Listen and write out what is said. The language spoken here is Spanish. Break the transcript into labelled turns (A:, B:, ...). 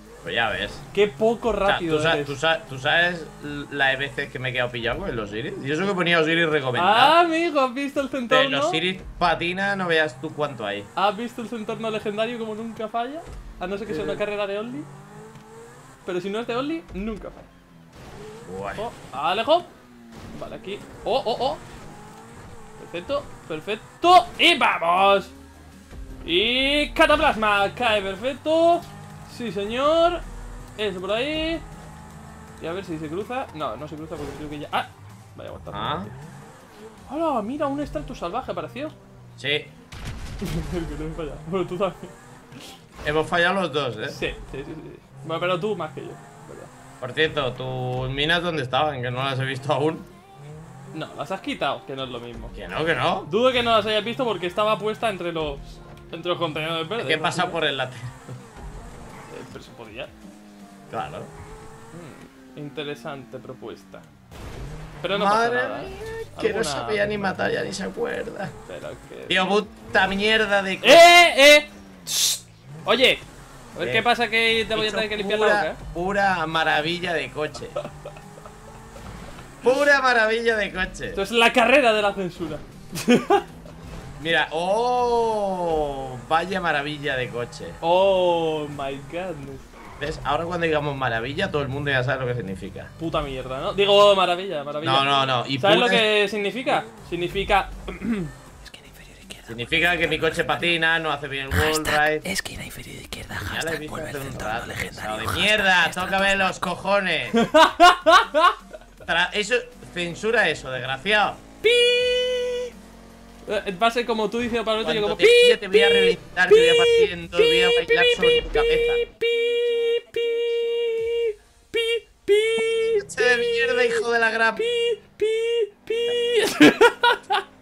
A: Pues ya ves.
B: Qué poco
A: O sea,
B: rápido
A: ¿tú, sa-
B: eres.
A: tú sa- tú sabes la veces que me he quedado pillado con el Osiris? Y eso que ponía Osiris recomendado.
B: Ah, amigo, ¿has visto el
A: Pero
B: centorno?
A: Osiris patina, no veas tú cuánto hay.
B: ¿Has visto el centorno legendario como nunca falla? A no ser que sea una carrera de Only. Pero si no es de Only, nunca falla.
A: Guay.
B: Oh, Alejo. Vale, aquí. Oh, oh, oh. Perfecto, perfecto. Y vamos. Y cataplasma. Cae perfecto. Sí, señor. Eso por ahí. Y a ver si se cruza. No, no se cruza porque creo que ya. ¡Ah! Vaya aguantando.
A: Ah,
B: ¡Hola! Mira, un estratus salvaje apareció.
A: sí.
B: fallado. Bueno, tú también.
A: Hemos fallado los dos, ¿eh?
B: Sí, sí, sí. sí. Bueno, pero tú más que yo.
A: Por cierto, ¿tus minas dónde estaban? Que no las he visto aún.
B: No, las has quitado, que no es lo mismo.
A: Que no, que no.
B: Dudo que no las hayas visto porque estaba puesta entre los entre los contenedores verdes.
A: ¿Qué
B: ¿no?
A: pasa por el lateral?
B: Eh, Pero se podía.
A: Claro.
B: Interesante propuesta. Pero no
A: Madre
B: pasa nada. ¿eh?
A: mía, que no sabía ni matar, ya ni se acuerda.
B: Pero que...
A: Tío, puta mierda de.
B: ¡Eh, eh! Shh. Oye, a ver
A: Eh,
B: qué pasa que te voy a tener que limpiar
A: pura,
B: la boca, ¿eh?
A: Pura maravilla de coche. pura maravilla de coche.
B: Esto es la carrera de la censura.
A: Mira, oh, vaya maravilla de coche.
B: Oh my godness.
A: ¿Ves? Ahora cuando digamos maravilla, todo el mundo ya sabe lo que significa.
B: Puta mierda, ¿no? Digo, maravilla, maravilla.
A: No, no, no. Y
B: ¿Sabes
A: pura
B: lo que significa? Significa.
A: Significa que mi coche patina, no hace bien el wall ride.
C: Esquina inferior izquierda,
A: Ya lo he
C: hashtag
A: visto
C: vuelve
A: un
C: centro legendario.
A: de mierda, tócame los cojones. Tra- eso, censura eso, desgraciado.
B: ¡Pi! Va a ser como tú diciendo para otro, yo como.
A: te pille te voy a reventar, te voy a partir en dos, voy a
B: pi,
A: bailar
B: pi,
A: sobre tu
B: pi,
A: cabeza.
B: pi, pi, pi, pi,
A: Coche de mierda, hijo de la gran.
B: pi, pi, pi.